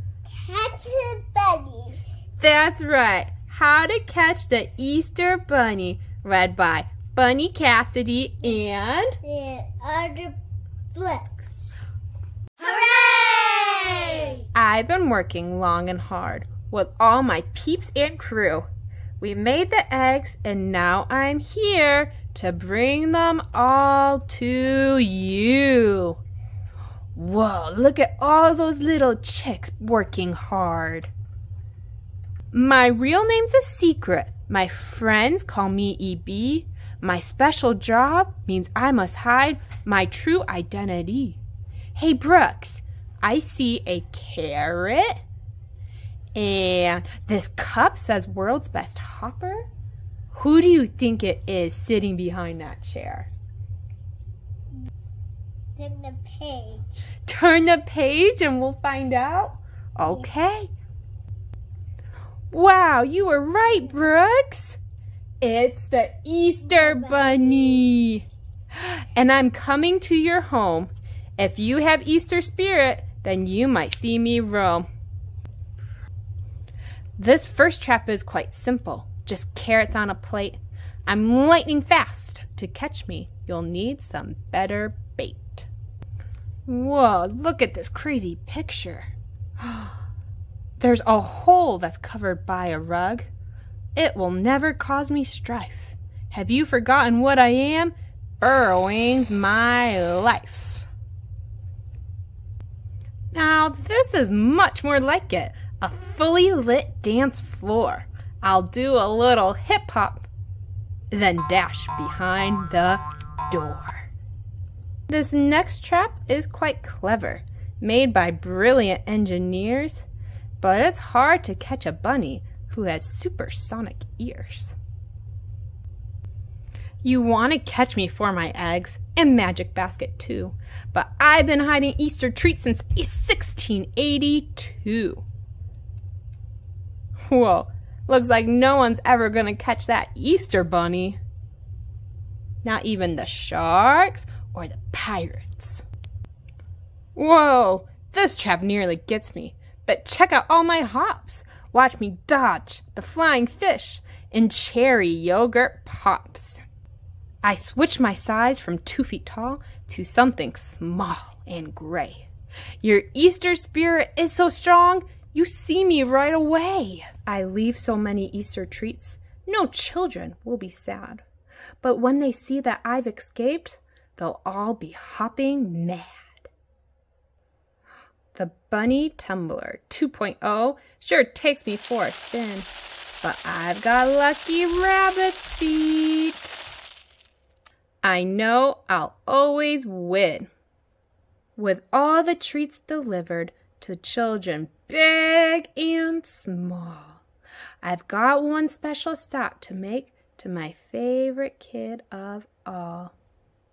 Catch a bunny. That's right. How to Catch the Easter Bunny, read by Bunny Cassidy and The other Brooks. I've been working long and hard with all my peeps and crew. We made the eggs and now I'm here to bring them all to you. Whoa, look at all those little chicks working hard. My real name's a secret. My friends call me EB. My special job means I must hide my true identity. Hey, Brooks, I see a carrot. And this cup says world's best hopper. Who do you think it is sitting behind that chair? Turn the page. Turn the page and we'll find out. Okay. Wow, you were right, Brooks. It's the Easter Bunny. And I'm coming to your home. If you have Easter spirit, then you might see me roam. This first trap is quite simple. Just carrots on a plate. I'm lightning fast. To catch me, you'll need some better bait. Whoa, look at this crazy picture. There's a hole that's covered by a rug. It will never cause me strife. Have you forgotten what I am? Burrowing's my life. Now, this is much more like it a fully lit dance floor. I'll do a little hip hop, then dash behind the door. This next trap is quite clever, made by brilliant engineers, but it's hard to catch a bunny who has supersonic ears. You want to catch me for my eggs and magic basket too, but I've been hiding Easter treats since 1682. Whoa, looks like no one's ever gonna catch that Easter bunny. Not even the sharks or the pirates. Whoa, this trap nearly gets me, but check out all my hops. Watch me dodge the flying fish and cherry yogurt pops. I switch my size from two feet tall to something small and gray. Your Easter spirit is so strong, you see me right away. I leave so many Easter treats, no children will be sad. But when they see that I've escaped, they'll all be hopping mad. The Bunny Tumbler 2.0 sure takes me for a spin, but I've got lucky rabbit's feet. I know I'll always win. With all the treats delivered to children big and small, I've got one special stop to make to my favorite kid of all.